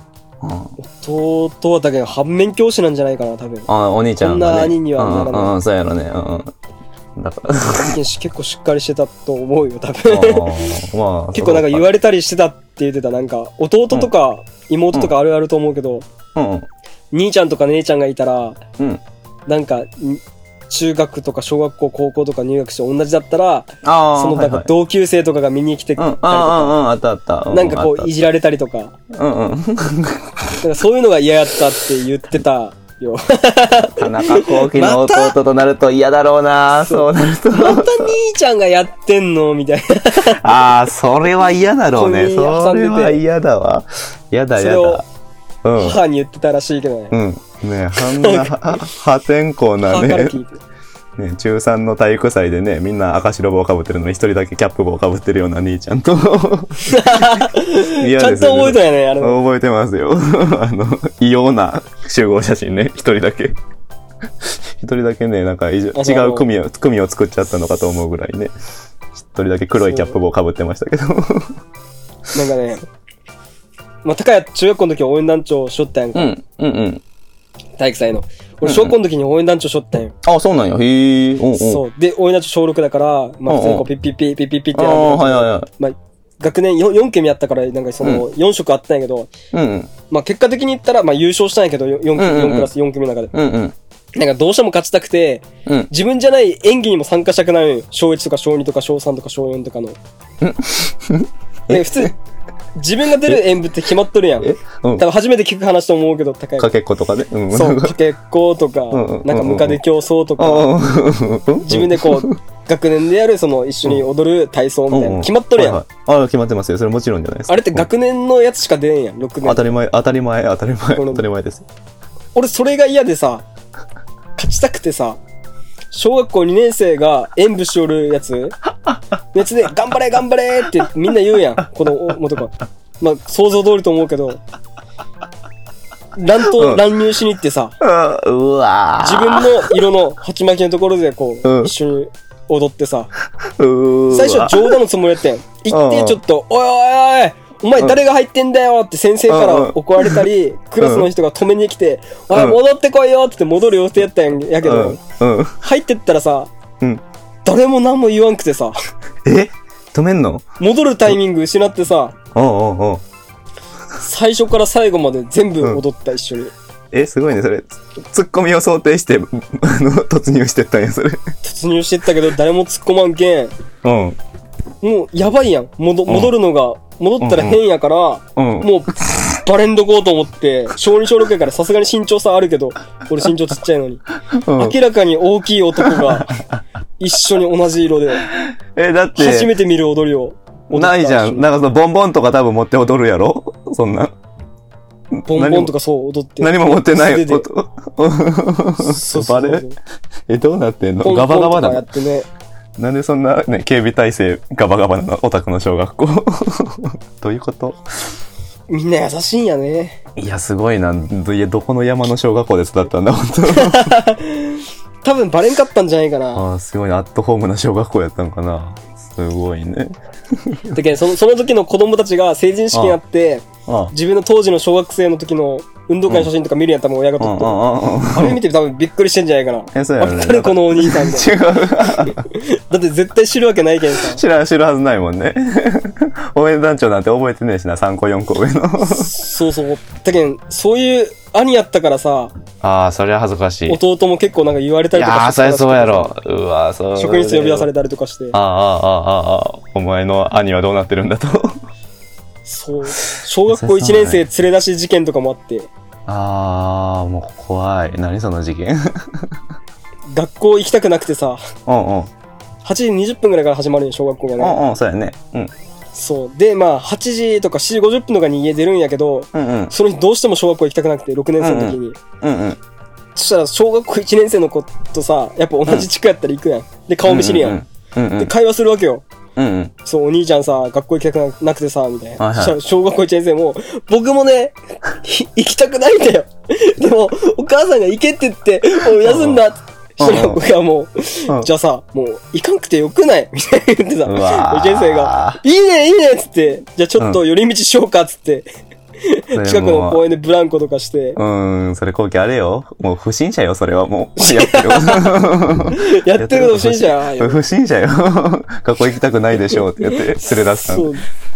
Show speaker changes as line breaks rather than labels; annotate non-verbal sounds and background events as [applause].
弟はだけど反面教師なんじゃないかな、多分。
ああ、お兄ちゃんが、ね。
こんな兄にはならない
うんうんうん、そうやろね。うんうん。だから、
結構しっかりしてたと思うよ、多
あ
分。
ーまあ、[laughs]
結構なんか言
れ
われたりしてた言ってた、なんか、弟とか妹とかあるあると思うけど、
うんうん。
兄ちゃんとか姉ちゃんがいたら、
うん。
なんか、ん中学とか小学校、高校とか入学して同じだったら、
ああ、
そのなんか同級生とかが見に来てた
ああ、あったあった。
りとか、なんかこうい
じ
じられたりとか、
うんうん。
かそういうのが嫌やったって言ってたよ。
田中幸喜の弟となると嫌だろうな、そうなると。
また兄ちゃんがやってんの？みたいな。[laughs]
ああ、それは嫌だろうね。それは嫌だわ。嫌だ嫌だ。うん。
母に言ってたらしいけどね。
うん。ねあんなは破天荒なね。ね、中3の体育祭でね、みんな赤白帽をかぶってるのに一人だけキャップ帽をかぶってるような兄ちゃんと。[laughs] 嫌
ちゃんと覚えた
よ。
よね、あれ。
覚えてますよ。[laughs] あの、異様な集合写真ね、一人だけ。一人だけね、なんか違う組を、組を作っちゃったのかと思うぐらいね。一人だけ黒いキャップ帽をかぶってましたけど。
なんかね、まあ、高谷中学校の時応援団長しょったやんか。
うん、うん、うん。
体育祭の。俺、小学校の時に応援団長しょったんよ。
あ、そうなんや。へえ。
そう。で、応援団長小6だから、まあ、普通にこう、ピッピッピッピッピッピッって
ああ、
やるんだけど
はいはいはい。
まあ、学年 4, 4組やったから、なんかその、4色あったんやけど、
うん、うん。
まあ、結果的に言ったら、まあ、優勝したんやけど、4, 4,
うんうんうん
クラス、4組の中で。
うん、うん。
なんかどうしても勝ちたくて、
うん。
自分じゃない演技にも参加したくなるんよ小1とか小2とか小3とか小4とかの。で、普通、自分が出る演舞って決まっとるやん。
え？うん。
多分初めて聞く話と思うけど、高い。
かけっことかね。うん。
そう、かけっことか
んうん、
なんかムカデ競争と
あ
か、
あ、
自分でこう、学年でやるその一緒に踊る体操みたいな。決まっとるやん。
はいはいああ、決まってますよ。それもちろんじゃないですか。
あれって学年のやつしか出んやん、6年。
当たり前、当たり前、当たり前、当たり前です。
俺それが嫌でさ、勝ちたくてさ、小学校2年生が演舞しおるやつ、やつで、頑張れ頑張れってみんな言うやん、子供とか。まあ、想像通りと思うけど、乱
う
闘、
ん。
乱入しに行ってさ、
あうわ
自分の色の鉢巻きのところでこう、
うん。
一緒に踊ってさ、
分
最初は冗談のつもりやってん。行ってちょっと、おいおいおいお前誰が入ってんだよって先生から怒られたり、クラスの人が止めに来て、おい
うん
戻ってこいよって言って戻る予定やったんやけど。入ってったらさ、
うん
誰も何も言わんくてさ、
え？止めんの？
戻るタイミング失ってさ、最初から最後まで全部踊った一緒に。
え、すごいね、それ。ツッコミを想定して、あの、突入してったんや、それ。
突入してったけど誰も突っ込まんけん、
うん。
もうやばいやん。戻戻るのが、戻ったら変やから、
うん。
もう、バレんどこうと思って、小2小6やからさすがに身長差あるけど、俺身長ちっちゃいのに。
うん
明らかに大きい男が、[laughs] 一緒に同じ色で、
え、だって、
初めて見る踊りを踊った。
ないじゃん。なんかその、ボンボンとか多分持って踊るやろ？そんな。
ボンボンとかそう踊って。
何も持ってない
素手で [laughs]
音。
そうそうそう
バレえ、どうなってんの？
ポン
ガバガバ
ポンとか
なの？
やってね。
なんでそんなね、警備体制ガバガバなのオタクの小学校？[laughs] どういうこと？
みんな優しいんやね。
いや、すごいな。どいや、どこの山の小学校で育ったんだ、本 [laughs]
多分バレんかったんじゃないかな。
当。ああ、すごいな。アットホームな小学校やったのかな。すごいね。
だけどその、その時の子供たちが成人式にあって、
あ
自分の当時の小学生の時の運動会の写真とか見るんやったらもう親が撮って。あれ見て多分びっくりしてんじゃないかな。
え、そうやろね。
あ誰このお兄さんみたいな。[laughs]
違う。[laughs]
だって絶対知るわけないけんさ。
知らん、知るはずないもんね。応援団長なんて覚えてねえしな、3個4個上の。
そうそう。だけん、そういう兄やったからさ、
ああ、それは恥ずかしい。い
弟も結構なんか言われたりとか
やー、そりゃそうやろ。うわー、そう。
職員室呼び出され
た。
たりとかして。
ああ、ああ、ああ、お前の兄はどうなってるんだと。
そう。小学校1年生連れ出し事件とかもあって、
ああ、もう怖い。何その事件？[laughs]
学校行きたくなくてさ、
うんうん。
8時20分ぐらいから始まるんよ、小学校がね。
うんうん、そうやね。うん。
そう。で、まあ、8時とか7時50分とかに家出るんやけど、
うんうん。
その日どうしても小学校行きたくなくて、6年生の時に。
うんうん。
そしたら、小学校1年生の子とさ、やっぱ同じ地区やったら行くやん。で、顔見知りやん。
うんうん。
で、会話するわけよ。
うんうん。
そう、お兄ちゃんさ、学校行きたくなくてさ、みたいな。
はいはい。
小学校1年生も、僕もね、ひ行きたくないんだよ。[laughs] でも、お母さんが行けって言って、もう休んだ。って。そしたら僕はもう、
うん。
じゃあさ、もう、行かんくてよくない？みたいな言ってさ、
うわー。
1年生が、いいね、いいねっつって、じゃあちょっと寄り道しようかっつって、近くの公園でブランコとかして、
うーん、それ後期あれよ。もう不審者よ、それはもう。[laughs] やってる
やってること不審者や
不審者よ。学校行きたくないでしょうって言って連れ出したの。
そう。